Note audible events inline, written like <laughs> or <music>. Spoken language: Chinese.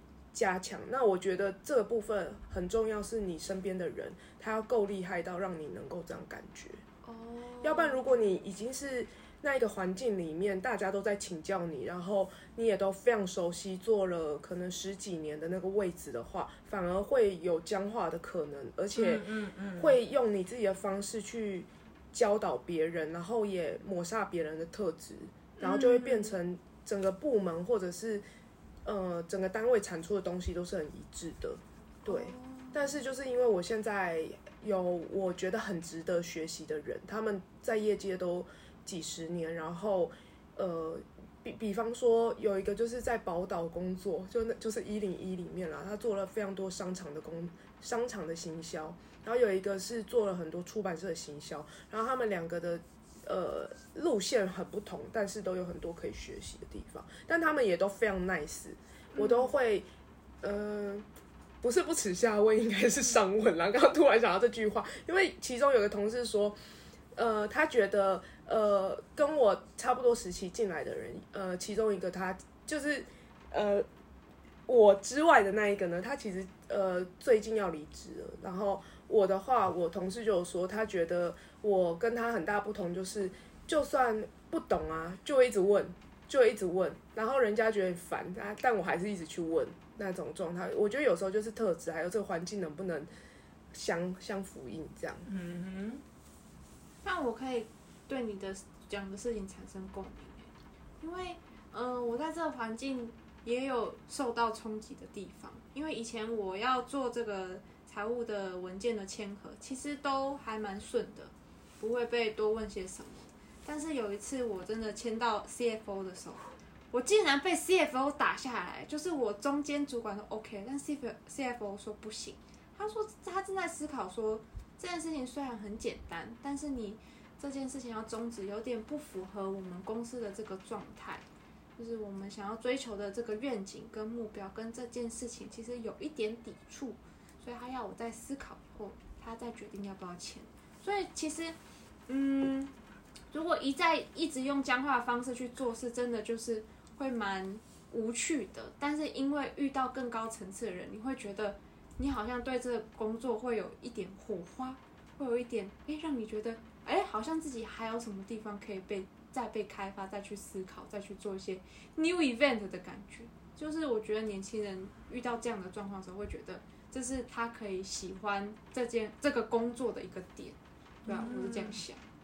加强。那我觉得这个部分很重要，是你身边的人，他要够厉害到让你能够这样感觉。哦，要不然，如果你已经是那一个环境里面，大家都在请教你，然后你也都非常熟悉，做了可能十几年的那个位置的话，反而会有僵化的可能，而且嗯嗯，会用你自己的方式去教导别人，然后也抹杀别人的特质，然后就会变成整个部门或者是呃整个单位产出的东西都是很一致的，对。但是就是因为我现在有我觉得很值得学习的人，他们在业界都几十年，然后呃。比比方说，有一个就是在宝岛工作，就那就是一零一里面啦，他做了非常多商场的工商场的行销，然后有一个是做了很多出版社的行销，然后他们两个的呃路线很不同，但是都有很多可以学习的地方，但他们也都非常 nice，我都会嗯。呃不是不耻下问，应该是上问啦。刚刚突然想到这句话，因为其中有个同事说，呃，他觉得呃跟我差不多时期进来的人，呃，其中一个他就是呃我之外的那一个呢，他其实呃最近要离职了。然后我的话，我同事就有说，他觉得我跟他很大不同，就是就算不懂啊，就会一直问，就会一直问，然后人家觉得很烦，啊，但我还是一直去问那种状态。我觉得有时候就是特质，还有这个环境能不能相相呼应这样。嗯但我可以对你的讲的事情产生共鸣欸，因为嗯、呃我在这个环境也有受到冲击的地方，因为以前我要做这个财务的文件的签合，其实都还蛮顺的，不会被多问些什么。但是有一次我真的签到 CFO 的时候，我竟然被 CFO 打下来，就是我中间主管说 OK，但 CFO CFO 说不行，他说他正在思考说这件事情虽然很简单，但是你这件事情要终止，有点不符合我们公司的这个状态，就是我们想要追求的这个愿景跟目标，跟这件事情其实有一点抵触，所以他要我在思考以后，他再决定要不要签。所以其实，嗯，如果一再一直用僵化的方式去做事，真的就是会蛮无趣的。但是因为遇到更高层次的人，你会觉得你好像对这个工作会有一点火花，会有一点哎、诶让你觉得哎、诶好像自己还有什么地方可以被再被开发，再去思考，再去做一些 new event 的感觉。就是我觉得年轻人遇到这样的状况的时候，会觉得这是他可以喜欢这件这个工作的一个点，对啊，我是嗯这 <laughs> 样想。